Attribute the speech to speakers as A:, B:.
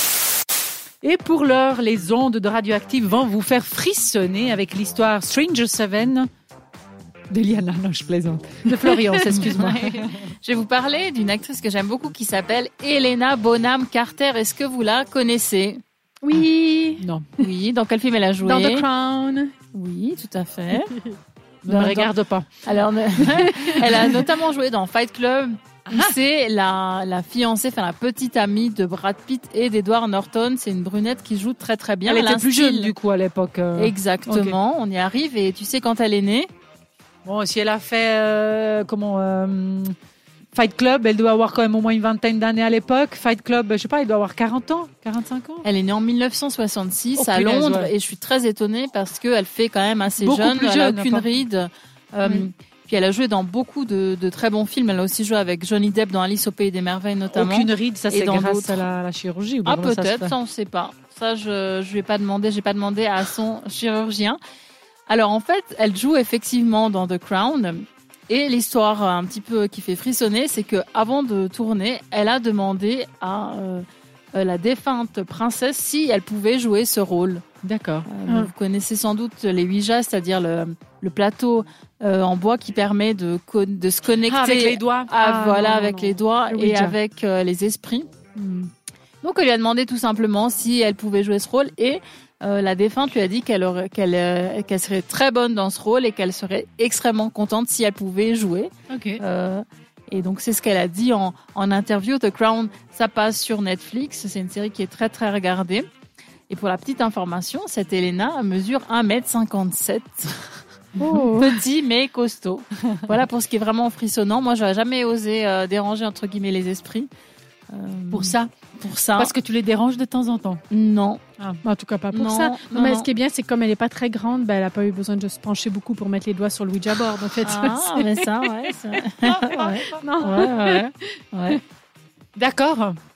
A: Et pour l'heure, les ondes de radioactive vont vous faire frissonner avec l'histoire Stranger Seven de Liana, non, je plaisante. De Florian, excuse-moi.
B: Je vais vous parler d'une actrice que j'aime beaucoup qui s'appelle Elena Bonham Carter. Est-ce que vous la connaissez
C: Oui.
A: Non,
B: Oui, dans quel film elle a joué
C: Dans The Crown.
B: Oui, tout à fait.
A: ne
B: Dans-
A: me regarde pas.
B: Alors, ne- elle a notamment joué dans Fight Club. où C'est la, la fiancée, enfin la petite amie de Brad Pitt et d'Edward Norton. C'est une brunette qui joue très très bien.
A: Elle
B: a
A: était
B: un
A: plus
B: style.
A: jeune du coup à l'époque. euh.
B: Exactement, on y arrive. Et tu sais quand elle est née
A: Bon, si elle a fait euh, comment euh, Fight Club, elle doit avoir quand même au moins une vingtaine d'années à l'époque. Fight Club, je sais pas, elle doit avoir 40 ans, 45 ans.
B: Elle est née en 1966
A: Oh,
B: à
A: punaise,
B: Londres
A: ouais.
B: et je suis très étonnée parce qu'elle fait quand même assez
A: Beaucoup
B: jeune,
A: plus
B: elle a
A: jeune,
B: aucune
A: enfin.
B: ride. Euh,
A: Oui.
B: Puis elle a joué dans beaucoup de, de très bons films. Elle a aussi joué avec Johnny Depp dans Alice au Pays des Merveilles notamment.
A: Aucune ride, ça
B: Et
A: c'est
B: dans
A: grâce
B: d'autres.
A: à la, la chirurgie. ou
B: Ah
A: comment ça se
B: peut-être,
A: fait
B: ça on sait pas. Ça je je vais pas demander, j'ai pas demandé à son chirurgien. Alors en fait, elle joue effectivement dans The Crown et l'histoire euh, un petit peu qui fait frissonner, c'est que avant de tourner, elle a demandé à euh, euh, la défunte princesse si elle pouvait jouer ce rôle.
A: D'accord.
B: Euh, donc,
C: Ah.
B: Vous connaissez sans doute les Ouija, c'est-à-dire le, le plateau euh, en bois qui permet de, co- de se connecter
A: doigts.
C: Ah,
B: ah, voilà,
C: non,
B: avec
C: non. Hmm.
B: les doigts
A: Le
B: et
A: Ouija.
B: avec euh, les esprits. Donc elle lui a demandé tout simplement si elle pouvait jouer ce rôle et euh, la défunte lui a dit qu'elle aurait- qu'elle euh, qu'elle serait très bonne dans ce rôle et qu'elle serait extrêmement contente si elle pouvait jouer.
A: Ok.
B: Euh, et donc c'est ce qu'elle a dit en, en interview. The Crown, ça passe sur Netflix. C'est une série qui est très très regardée. Et pour la petite information, cette Elena mesure 1m57. Oh. Petit mais costaud. Voilà pour ce qui est vraiment frissonnant. Moi, j'aurais jamais osé euh, déranger entre guillemets les esprits. Euh,
A: Pour ça,
B: pour ça.
A: parce que tu les déranges de temps en temps.
B: Non.
A: Ah. Bah, En tout cas, pas pour
B: non,
A: ça.
B: non,
C: Non, mais
B: non.
C: ce qui est bien, c'est que comme elle n'est pas très grande,
A: bah,
C: ben, elle n'a pas eu besoin de se pencher beaucoup pour mettre les doigts sur le Ouija board, en fait.
B: Ah, mais ça, ouais. ça- ouais.
C: Non.
B: Ouais, ouais, ouais.
A: D'accord.